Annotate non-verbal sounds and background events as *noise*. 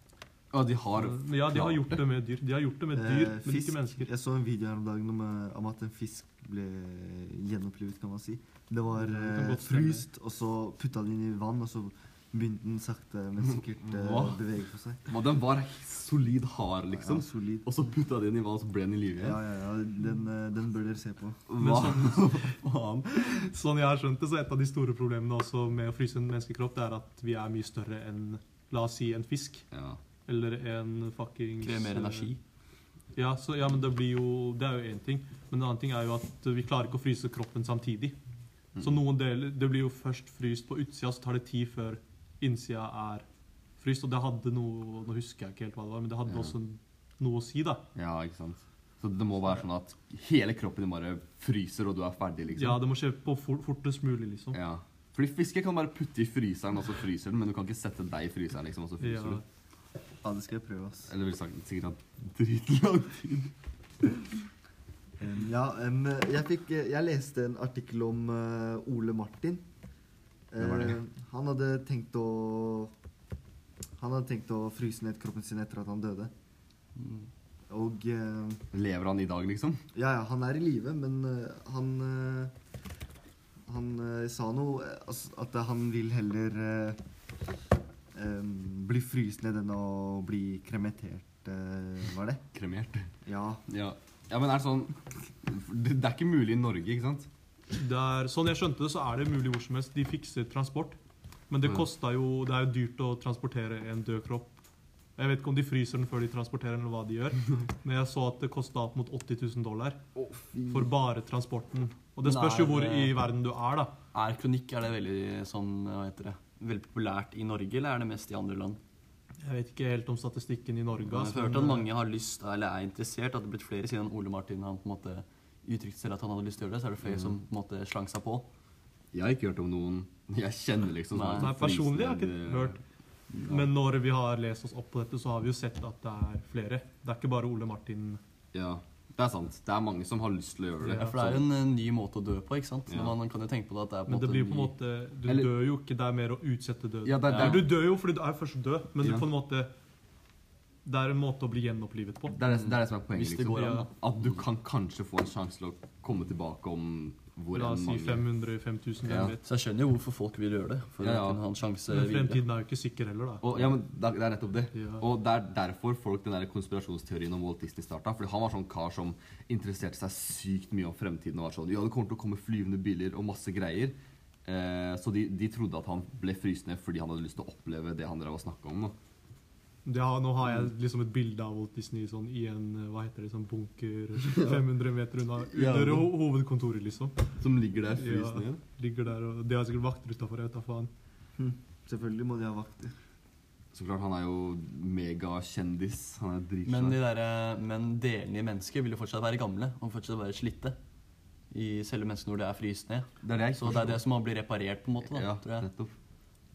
Og de har Men ja, de har gjort det med dyr. De har gjort det med dyr, Eh, men fisk. ikke mennesker. Jeg så en video her om dagen om, eh, om at en fisk ble gjenopplivet, kan man si. Det var Det kan eh, godt stemme. fryst, og så putta den inn i vann, og så begynte den sakte, men sikkert eh, å Hva? bevege på seg. Men den var solid hard, liksom. Ja, solid. Og så putta de den i vann, og så ble den i live Ja, ja, igjen. ja. Den, eh, den bør dere se på. Men Hva sånn, faen? sånn jeg har skjønt det, så er et av de store problemene også med å fryse en menneskekropp, det er at vi er mye større enn La oss si en fisk. Ja. Eller en fuckings eh, Krever mer energi. Ja, så, ja, men det blir jo Det er jo én ting. Men en annen ting er jo at vi klarer ikke å fryse kroppen samtidig. Så noen deler Det blir jo først fryst på utsida, så tar det tid før innsida er fryst. Og det hadde noe Nå husker jeg ikke helt hva det var, men det hadde Ja. også noe å si, da. ja, ikke sant. Så det må være sånn at hele kroppen din bare fryser, og du er ferdig, Ja, liksom. det må skje på for, fortest mulig, liksom. Ja. Fordi fisker kan bare putte i fryseren, og så fryser den, men du kan ikke sette deg i fryseren, liksom, og så fryser Ja. du. Ja, det skal jeg prøve, ass. Eller vil sagt sikkert at dritlang tid. Um, ja, um, jeg, fikk, jeg leste en artikkel om eh, Ole Martin. Hvem var det? Eh, han hadde tenkt å Han hadde tenkt å fryse ned kroppen sin etter at han døde. Mm. Og eh, Lever han i dag, liksom? Ja, ja, han er i live, men eh, han eh, Han eh, sa noe eh, altså, At han vil heller eh, em, bli fryst ned enn å bli kremetert, eh, var det? Kremert. Ja. Ja. ja, men er det sånn Det det er ikke mulig i Norge, ikke sant? Det er, sånn jeg skjønte det, så er det mulig hvor som helst. De fikser transport. Men Mm. det Ja. kosta jo Det er jo dyrt å transportere en død kropp. Jeg vet ikke om de fryser den før de transporterer den, eller hva de *laughs* gjør. Men jeg så at det kosta opp mot 80 000 dollar for bare transporten. Og det spørs jo Nei, hvor det- i verden du er, da. Er kronikk er det veldig sånn, hva heter det, veldig populært i Norge, eller er det mest i andre land? Jeg vet ikke helt om statistikken i Norge. Jeg har ass, hørt men- at mange har lyst, eller er interessert, at det er blitt flere siden Ole Martin han på en måte uttrykte selv at han hadde lyst til å gjøre det, så er det flere som på en måte slang seg på. Jeg har ikke hørt om noen jeg kjenner, liksom. som Nei. er Nei, personlig har jeg frysende- ikke hørt. Men når vi har lest oss opp på dette, så har vi jo sett at det er flere. Det er ikke bare Ole Martin. Ja, det er sant. Det er mange som har lyst til å gjøre det. Ja, for det er jo en eh, ny måte å dø på, ikke sant? Ja. Men man kan jo tenke på det at det er på en Men det måte blir på en ny- måte Du Eller- dør jo ikke, det er mer å utsette døden. Ja, det, er- det, Eller er- du dør jo fordi du er først død, men du Ja. på en måte Det er en måte å bli gjenopplivet på. det, er det, det er det som er poenget. Hvis det Liksom. går an, Ja. da. At du kan kanskje få en sjanse til å komme tilbake om hvor La enn oss si mange 500-5000, hvem Ja. vet. Så jeg skjønner jo hvorfor folk vil gjøre det, for Ja, ja. å kunne ha en sjanse Men videre. fremtiden er jo ikke sikker heller, da. og, ja, men det er det er nettopp det. Ja. Og det er derfor folk den der konspirasjonsteorien om Walt Disney starta. Fordi han var sånn kar som interesserte seg sykt mye om fremtiden. Og var sånn, ja, det kommer til å komme flyvende biler og masse greier. Eh, så de, de trodde at han ble fryst ned fordi han hadde lyst til å oppleve det han drev og snakka om. Da. Det har, nå har jeg liksom et bilde av Walt Disney sånn, i en eh, hva heter det, *laughs* sånn bunker 500 meter unna Ja. under ho hovedkontoret, liksom. Som ligger der Ja, fryst ned. ligger der, og De har sikkert vakter utafor, jeg vet da faen. Selvfølgelig må de ha vakter. Så klart, han er jo megakjendis. Han er dritsvær. Men, de der, eh, men delene i mennesket vil jo fortsatt være gamle og fortsatt være slitte. I selve mennesket når det er fryst ned. Det er det jeg Så det er det som må bli reparert, på en måte. da, ja, tror jeg. nettopp.